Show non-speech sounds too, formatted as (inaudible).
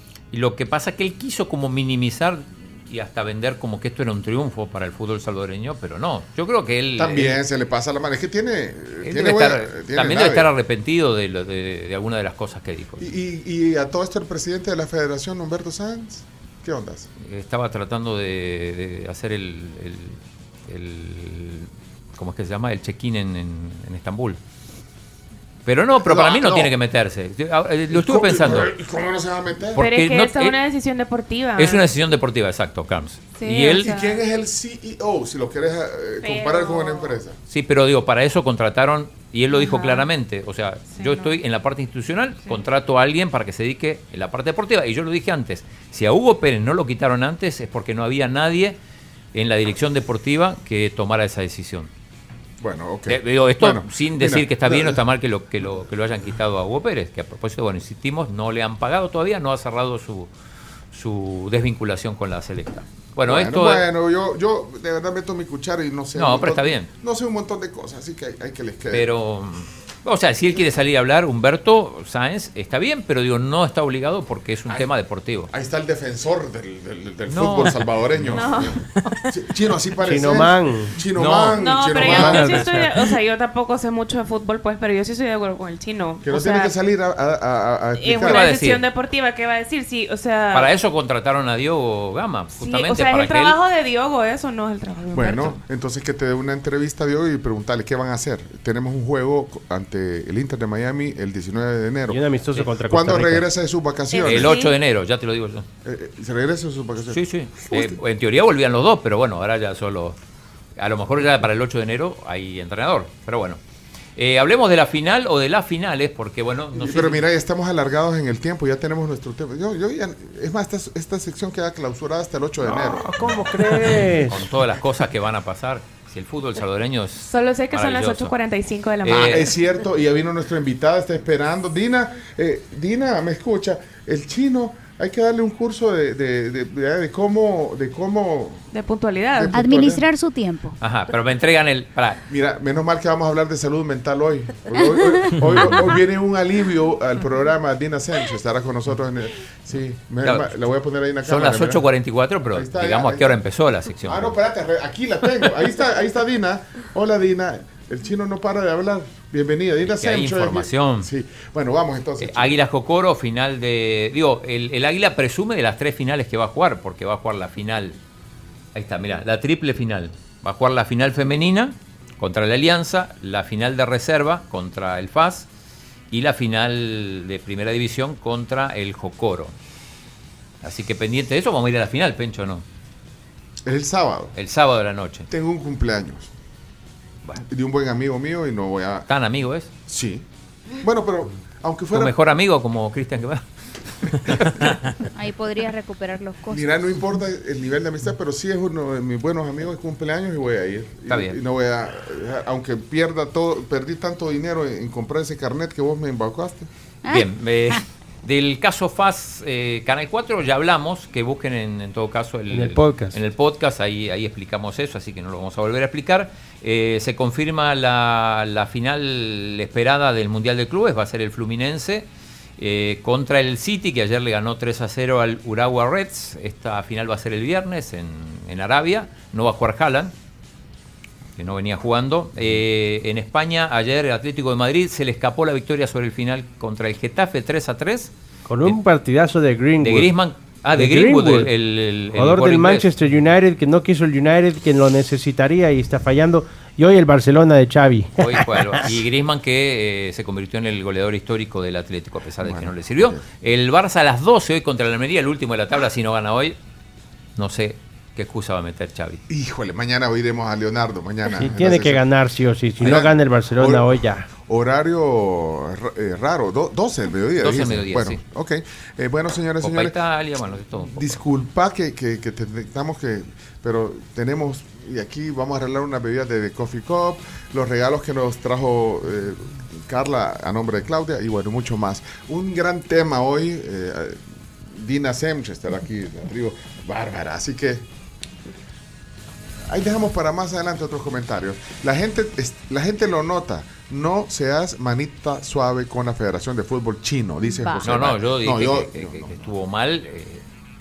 Y lo que pasa es que él quiso como minimizar y hasta vender como que esto era un triunfo para el fútbol salvadoreño, pero no. Yo creo que él... también él- se le pasa la mano. Es que tiene... eh, él tiene debe buena- estar- tiene también debe labia. estar arrepentido de, lo- de- de alguna de las cosas que dijo. Y, y- y a todo esto el presidente de la federación, Humberto Sanz, ¿qué ondas? Estaba tratando de, de hacer el, el- el- ¿Cómo es que se llama? El check-in en, en- en Estambul. Pero no, pero para No, mí no, no. tiene que meterse. Ah, eh, Lo estuve ¿Cómo- pensando. ¿Y cómo no se va a meter? Porque Pero es que no- esa eh, es una decisión deportiva. Es una decisión deportiva, exacto, Camps. Sí, y o él, sea. ¿Y quién es el CEO si lo quieres eh, comparar con una empresa? sí, pero digo, para eso contrataron, y él lo dijo claramente, o sea, yo estoy en la parte institucional, contrato a alguien para que se dedique en la parte deportiva. Y yo lo dije antes, si a Hugo Pérez no lo quitaron antes es porque no había nadie en la dirección deportiva que tomara esa decisión. Bueno, ok. Eh, digo, esto Bueno, sin decir mira, eh, que está bien no, o está mal que lo, que, lo, que lo hayan quitado a Hugo Pérez, que a propósito, bueno, insistimos, no le han pagado todavía, no ha cerrado su, su desvinculación con la selecta. Bueno, esto... bueno, yo, yo de verdad meto mi cuchara y no sé. No, un montón- pero está bien. No sé un montón de cosas, así que hay, hay que les quede. Pero, o sea, si él quiere salir a hablar, Humberto Sáenz está bien, pero digo, no está obligado porque Ah, es un tema deportivo. Ahí está el defensor del, del- del No. fútbol salvadoreño. (laughs) No. Chino, así parece. Chino Man. Chino No. Man. No, Chino pero Man. Ah, yo, yo sí estoy, de- o sea, yo tampoco sé mucho de fútbol, pues, pero yo sí estoy de acuerdo con el chino. Que no O sea, tiene que salir a, a, a- a Es explicar. una a decisión decir? deportiva, ¿qué va a decir? Sí, o sea, Para eso contrataron a Diogo Gama, sí, justamente o sea es para el que él- trabajo de Diogo, eso no es el trabajo de Humberto. Bueno, entonces que te dé una entrevista de hoy y preguntarle qué van a hacer. Tenemos un juego co- ante el Inter de Miami el 19 de enero. Y un amistoso contra ¿Cuándo Costa Rica. regresa de sus vacaciones? el 8 de enero, ya te lo digo yo. Eh, eh, ¿Se regresa de sus vacaciones? Sí, sí. Eh, en teoría volvían los dos, pero bueno, ahora ya solo. A lo mejor ya para el 8 de enero hay entrenador, pero bueno. Eh, hablemos de la final o de las finales, porque bueno, no Y- sé pero si- mira, ya estamos alargados en el tiempo, ya tenemos nuestro tiempo. Yo, yo ya- es más, esta, esta sección queda clausurada hasta el 8 de enero. (laughs) ¿Cómo crees? con todas las cosas que van a pasar, si el fútbol salvadoreño es. Solo sé que son las maravilloso. 8.45 de la Eh, mañana. Ah, es cierto, y ya vino nuestra invitada, está esperando. Dina, eh, Dina, me escucha. El chino Hay que darle un curso de, de, de, de- de cómo... De cómo De puntualidad. De Administrar su tiempo. Ajá, pero me entregan el. Para. Mira, menos mal que vamos a hablar de salud mental hoy. Hoy, hoy- hoy- hoy- hoy viene un alivio al programa. Dina Sánchez estará con nosotros en el... Sí, me- Claro. ma- la voy a poner ahí en la Son cámara, las mira. 8.44, pero Ahí está, digamos ya, a qué hora empezó la sección. Ah, no, espérate, re- aquí la tengo. Ahí está, ahí está Dina. Hola Dina. El chino no para de hablar. Bienvenida, Dina que hay Sánchez. información. Sí, bueno, vamos entonces. Eh, Águilas Cocoro, final de. Digo, el, el Águila presume de las tres finales que va a jugar, porque va a jugar la final. Ahí está, mira, la triple final. Va a jugar la final femenina contra la Alianza, la final de reserva contra el FAS y la final de primera división contra el Jocoro. Así que pendiente de eso, vamos a ir a la final, Pencho, ¿no? El sábado. El sábado de la noche. Tengo un cumpleaños. De un buen amigo mío y no voy a... ¿Tan amigo es? Sí. Bueno, pero aunque fuera... ¿Tu mejor amigo como Cristian que va? Ahí podrías recuperar los costos. Mira, no importa el nivel de amistad, pero sí es uno de mis buenos amigos de cumpleaños y voy a ir. Está Y- bien. Y no voy a, aunque pierda todo, perdí tanto dinero en, en comprar ese carnet que vos me embaucaste. Bien, eh, del caso FAS eh, Canal 4 ya hablamos, que busquen en, en todo caso el, En el podcast. En el podcast, ahí, ahí explicamos eso, así que no lo vamos a volver a explicar. Eh, se confirma la, la final esperada del Mundial de Clubes, va a ser el Fluminense eh, contra el City, que ayer le ganó 3 a 0 al Urawa Reds. Esta final va a ser el viernes en, en Arabia, no va a jugar Haaland que no venía jugando. Eh, en España, ayer el Atlético de Madrid se le escapó la victoria sobre el final contra el Getafe 3 a 3 Con un partidazo de Greenwood. de Griezmann. Ah, de, De Greenwood, el, Greenwood. el- el- el Jugador gol del inglés. Manchester United que no quiso el United, que lo necesitaría y está fallando. Y hoy el Barcelona de Xavi. Hoy fue algo. Y Griezmann que eh, se convirtió en el goleador histórico del Atlético, a pesar de que no le sirvió. El Barça a las 12 hoy contra el Almería, el último de la tabla, si no gana hoy, no sé qué excusa va a meter Xavi. Híjole, mañana iremos a Leonardo, mañana. Y tiene que ganar sí o sí. Si no Mira, gana el Barcelona ahora- hoy ya. Horario ra- eh, raro, do- 12 del mediodía. 12 del dijiste. mediodía, Bueno, sí. ok. Eh, bueno, señores, Copa señores. Italia, bueno, de todo. un poco. Disculpa que, que, que tengamos que, pero tenemos, y aquí vamos a arreglar unas bebidas de, de Coffee Cup, los regalos que nos trajo eh, Carla a nombre de Claudia y bueno, mucho más. Un gran tema hoy, eh, Dina Semch estará aquí, la tribu Bárbara, así que ahí dejamos para más adelante otros comentarios. La gente, es- la gente lo nota. No seas manita suave con la Federación de Fútbol Chino, dice Va. José. No, no, Mar- yo dije yo- que, que- que estuvo mal. eh,